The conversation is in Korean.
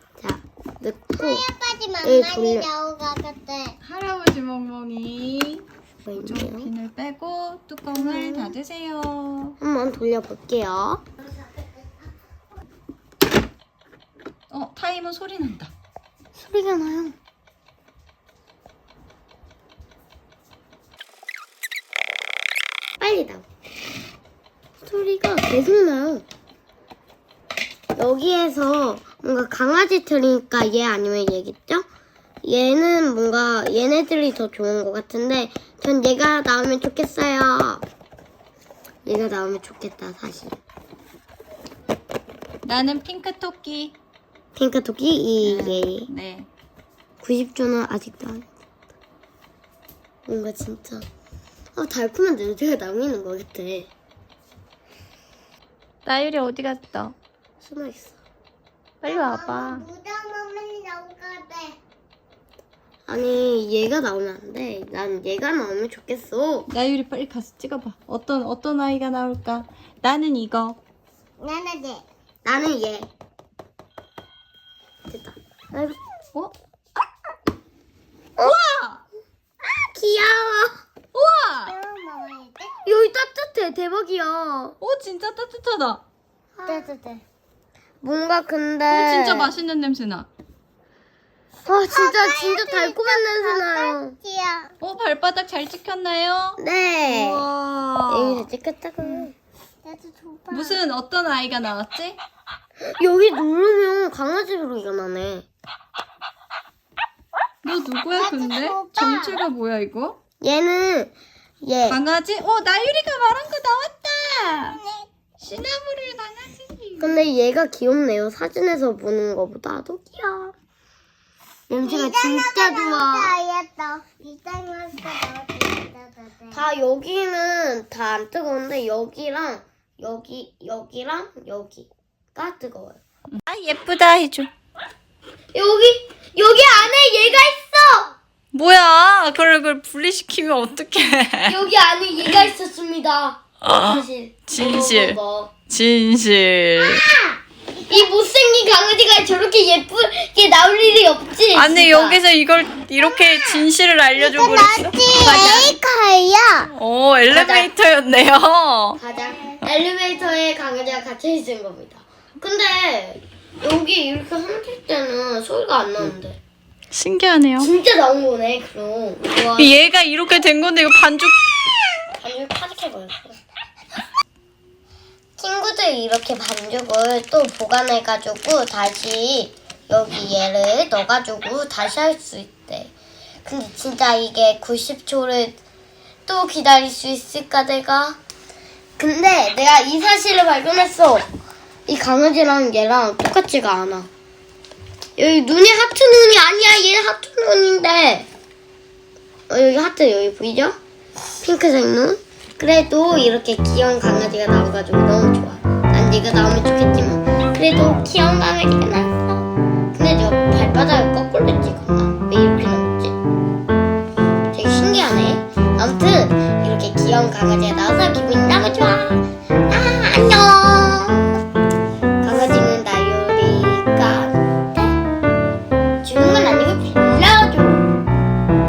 자 넣고 할아버지 예, 만만히 돌려. 같아. 할아버지 멍멍이. 뭐 있네요. 비늘 빼고 뚜껑을 닫으세요. 한번 돌려볼게요. 어 타이머 소리 난다. 소리가 나요. 빨리 나와. 소리가 계속 나요. 여기에서 뭔가 강아지 틀이니까 얘 아니면 얘겠죠? 얘는 뭔가 얘네들이 더 좋은 것 같은데 전 얘가 나오면 좋겠어요. 얘가 나오면 좋겠다 사실. 나는 핑크 토끼. 핑크 토끼 이게 네. 90조는 아직도 안. 뭔가 진짜 아 달콤한 냄새가 남기는 것 같아. 나유리 어디 갔어? 숨어 있어. 빨리 와봐. 무당 만만히 나올 것 같아. 아니 얘가 나오면 안 돼. 난 얘가 나오면 좋겠어. 나유리 빨리 가서 찍어봐. 어떤 어떤 아이가 나올까? 나는 이거. 나는 돼. 나는 얘. 됐다. 아이고 어? 우와! 귀여워. 우와! 돼? 여기 따뜻해. 대박이야. 오 진짜 따뜻하다. 따뜻해. 뭔가 근데 오 진짜 맛있는 냄새 나. 와 진짜 진짜 달콤한 냄새 나요. 귀여워. 오 발바닥 잘 찍혔나요? 네. 우와. 여기서 찍혔다고. 나도 줘봐. 무슨 어떤 아이가 나왔지? 여기 누르면 강아지 소리가 나네. 너 누구야 근데? 정체가 뭐야 이거? 얘는 얘. 강아지? 어, 나유리가 말한 거 나왔다. 시나무를 강아지. 근데 얘가 귀엽네요. 사진에서 보는 것보다도 귀여워. 냄새가 진짜 좋아. 다 여기는 다 안 뜨거운데 여기랑 여기 여기랑 여기 가 뜨거워요. 아, 예쁘다 해줘. 여기 여기 안에 얘가 있어. 뭐야? 그걸 그걸 분리시키면 어떡해? 여기 안에 얘가 있었습니다. 사실. 진실. 뭐, 뭐, 뭐. 진실. 이 못생긴 강아지가 저렇게 예쁘게 나올 일이 없지. 아니 진짜. 여기서 이걸 이렇게 진실을 알려주고 그랬어? 에이카야. 오 엘리베이터였네요. 가자. 엘리베이터에 강아지가 갇혀 있는 겁니다. 근데 여기 이렇게 흔들 때는 소리가 안 나는데. 신기하네요. 진짜 나온 거네. 그럼. 우와. 얘가 이렇게 된 건데 이거 반죽 반죽 파직해버렸어. 친구들이 이렇게 반죽을 또 보관해가지고 다시 여기 얘를 넣어가지고 다시 할 수 있대. 근데 진짜 이게 90초를 또 기다릴 수 있을까 내가? 근데 내가 이 사실을 발견했어. 이 강아지랑 얘랑 똑같지가 않아. 여기 눈이 하트 눈이 아니야. 얘 하트 눈인데. 어, 여기 하트 여기 보이죠? 핑크색 눈? 그래도 이렇게 귀여운 강아지가 나와가지고 너무 좋아. 난 네가 나오면 좋겠지만 그래도 귀여운 강아지가 나왔어. 근데 저 발바닥을 거꾸로 찍었나? 왜 이렇게 나왔지? 되게 신기하네. 아무튼 이렇게 귀여운 강아지가 나와서 기분이 너무 좋아. 아 안녕.